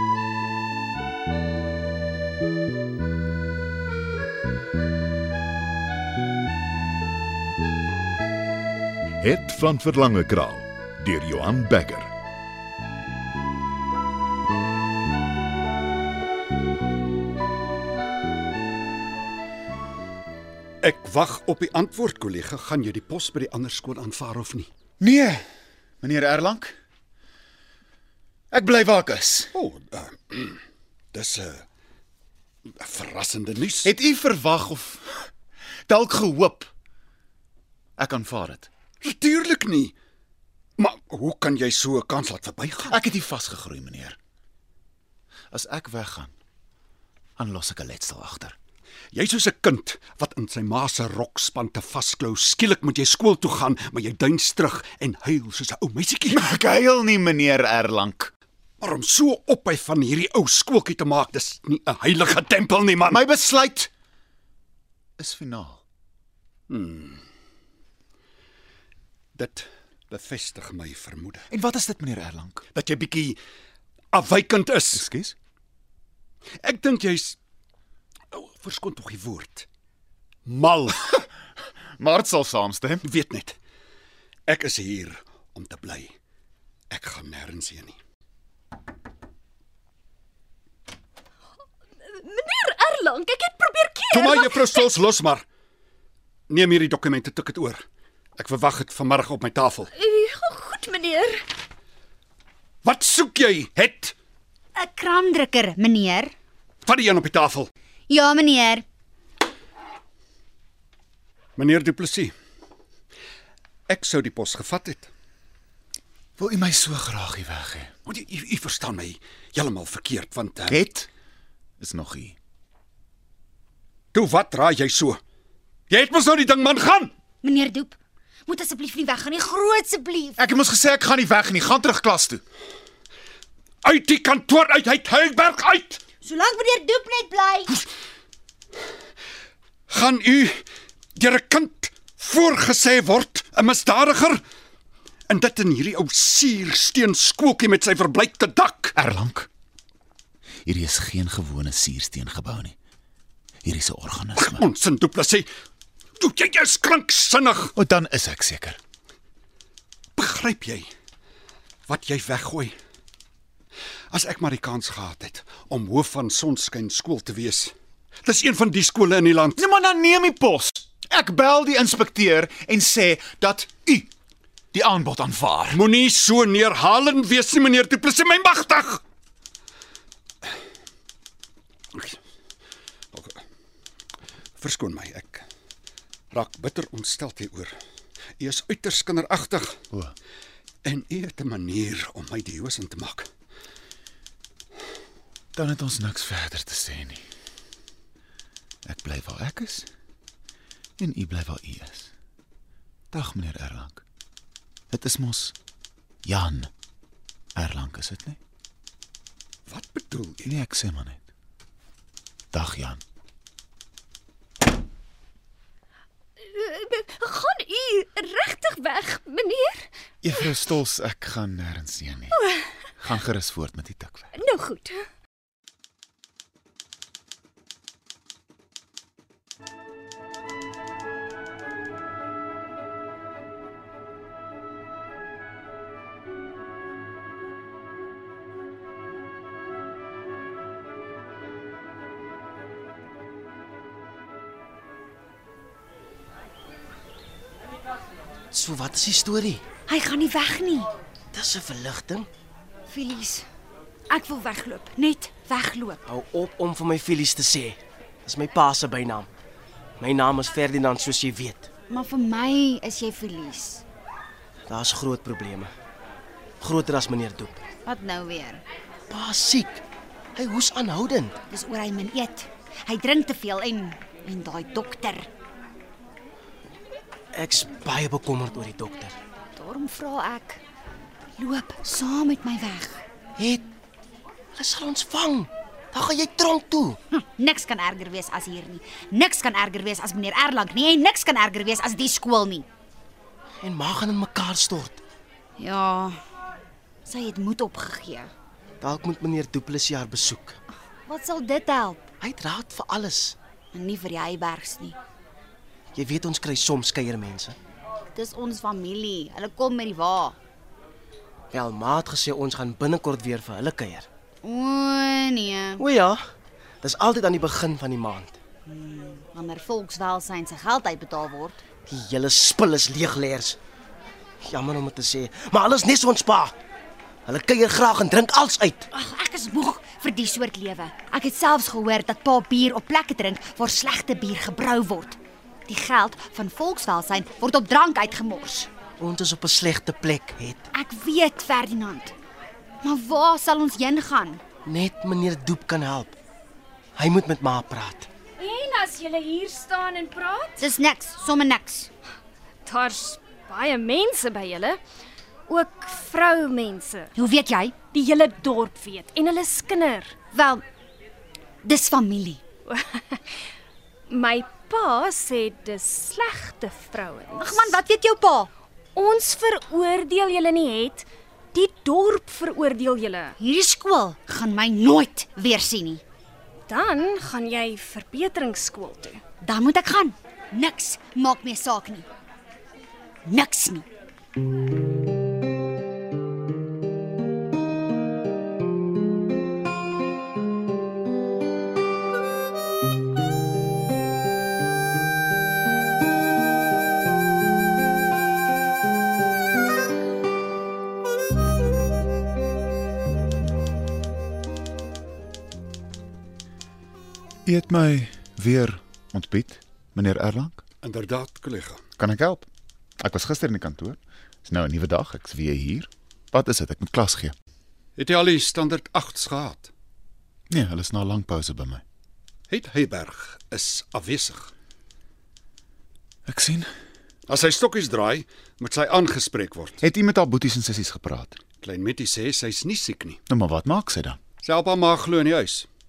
Het van Verlange Kraal deur Johan Becker. Ek wag op die antwoord, kollega. Gaan jy die pos by die ander skool aanvaar of nie? Nee, meneer Erlang. Ek bly waar ek is. O, oh, uh, dis 'n uh, verrassende nuus. Het Het u verwag of dalk gehoop ek aanvaar dit? natuurlik nie. Maar hoe kan jy so 'n kans laat verbygaan? Ek het hier vasgegroei, meneer. As ek weggaan, dan los ek 'n letsel agter. Jy's soos 'n kind wat in sy ma se rokspan te vasklou. Skielik moet jy skool toe gaan, maar jy duins terug en huil soos 'n ou meisietjie. Ek huil nie, meneer Erlang. Maar om so ophef van hierdie ou skooltjie te maak, dis nie 'n heilige tempel nie, man. My besluit is finaal. dit bevestig my vermoede En wat is dit, meneer Erlang? dat jy bietjie afwykend is. Ekskuus? Ek dink jy's oh, verskoon tog die woord. Mal, Maar dit sal saamstem. weet net. Ek is hier om te bly. Ek gaan nêrens heen nie. Meneer Erlang, ek het probeer keer. Toe maar maar- juffrou Stols los maar. Neem hierdie dokumente tik dit oor. Ek verwag dit vanmiddag op my tafel. Eh, Goed, meneer. Wat soek jy? Het 'n Kraamdrukker, meneer. vat die een op die tafel. Ja, meneer. Meneer Du Plessis. Ek sou die pos gevat het. Wil u my so graag hier weg hê? Want jy, jy, jy verstaan my heeltemal verkeerd want uh, Het is nog u. toe wat raai jy so? Jy het mos nou die ding man gaan. Meneer Doep, moet asseblief nie weggaan nie, groot asseblief. Ek het mos gesê ek gaan nie weg nie, gaan terug klas toe. Uit die kantoor uit, uit Heidelberg uit. Solank meneer Doep net bly. gaan u deur 'n kind voorgesê word 'n misdadiger en dit in hierdie ou suursteen skooltjie met sy verbleikte dak. Erlang. Hierdie is geen gewone suursteen gebou nie. Hierdie is 'n organisme. Ons in Duplessis. Jy jy is kranksinnig. O, dan is ek seker. Begryp jy wat jy weggooi? As ek maar die kans gehad het om hoof van Sonskyn skool te wees. Dis een van die skole in die land. Nee, maar dan neem die pos. Ek bel die inspekteur en sê dat u die aanbod aanvaar. Moenie so neerhalend wees nie, meneer Du Plessis, my magtig. Verskoon my, ek raak bitter ontstel hieroor. U is uiters kinderagtig O, en u het 'n manier om my die hoes in te maak. dan het ons niks verder te sê nie. Ek bly waar ek is en u bly waar u is. Dag meneer Erlang. Dit is mos Jan Erlang is dit nie? Wat bedoel u? Nee, ek sê maar net. Dag Jan. Eh, Gaan u regtig weg, meneer? Juffrou Stols, ek gaan nêrens heen nie. Gaan gerus voort met die tikwerk. Nou goed. So wat is die storie? Hy gaan nie weg nie. Dis 'n verligting. Felies, ek wil wegloop, net wegloop. Hou op om vir my Felies te sê. Dis my pa se bynaam. My naam is Ferdinand soos jy weet. Maar vir my is jy Felies. Daar's groot probleme. Groter as meneer Doep. Wat nou weer? Pa is siek. Hy hoes aanhoudend. Dis oor hy min eet. Hy drink te veel en en daai dokter. Ek's baie bekommerd oor die dokter. Daarom vra ek, loop saam met my weg. Het hulle sal ons vang. Dan gaan jy tronk toe. Hm, niks kan erger wees as hier nie. Niks kan erger wees as meneer Erlang nie en niks kan erger wees as die skool nie. en ma gaan in mekaar stort. Ja. Sy het moed opgegee. Dalk moet meneer Du Plessis haar besoek. Wat sal dit help? Hy het raad vir alles. En nie vir die Heybergs nie. Jy weet ons kry soms kuiermense. Dis ons familie. Hulle kom met die wa. Wel, ma het gesê ons gaan binnekort weer vir hulle kuier. O nee. O ja, dis altyd aan die begin van die maand. Wanneer volkswelsyn se geld uitbetaal word. Die hele spul is leegleers. Jammer om dit te sê, maar alles nes ons pa. Hulle kuier graag en drink als uit. Ag, ek is moeg vir die soort lewe. Ek het selfs gehoor dat pa bier op plekke drink waar slegte bier gebrou word. Die geld van volkswelsyn word op drank uitgemors. Ons is op 'n slegte plek, het. Ek weet, Ferdinand. Maar waar sal ons heen gaan? Net meneer Doep kan help. Hy moet met ma praat. En as jy hier staan en praat, Dis niks, sommer niks. daar's baie mense by julle, ook vroumense. Hoe weet jy? Die hele dorp weet en hulle skinder. Wel, dis familie. My pa sê dis slegte vrouens. Ag man, wat weet jou pa? Ons veroordeel julle nie het. Die dorp veroordeel julle. Hierdie skool gaan my nooit weer sien nie. Dan gaan jy verbeteringsskool toe. Dan moet ek gaan. Niks maak meer saak nie. Niks nie. Eet my weer ontbyt, meneer Erlang? Inderdaad, kollega. Kan ek help? Ek was gister in die kantoor. Dis nou 'n nuwe dag, ek's weer hier. Wat is dit? Ek moet klas gee. Het jy al die standaard 8s gehad? Nee, hulle is na 'n lang pouse by my. Het Heyberg is afwesig. Ek sien. As hy stokkies draai, moet sy aangespreek word. Het u met haar boeties en sissies gepraat? Klein Mitty sê sy's nie siek nie. Nou maar wat maak sy dan? Sy help haar ma glo in die huis.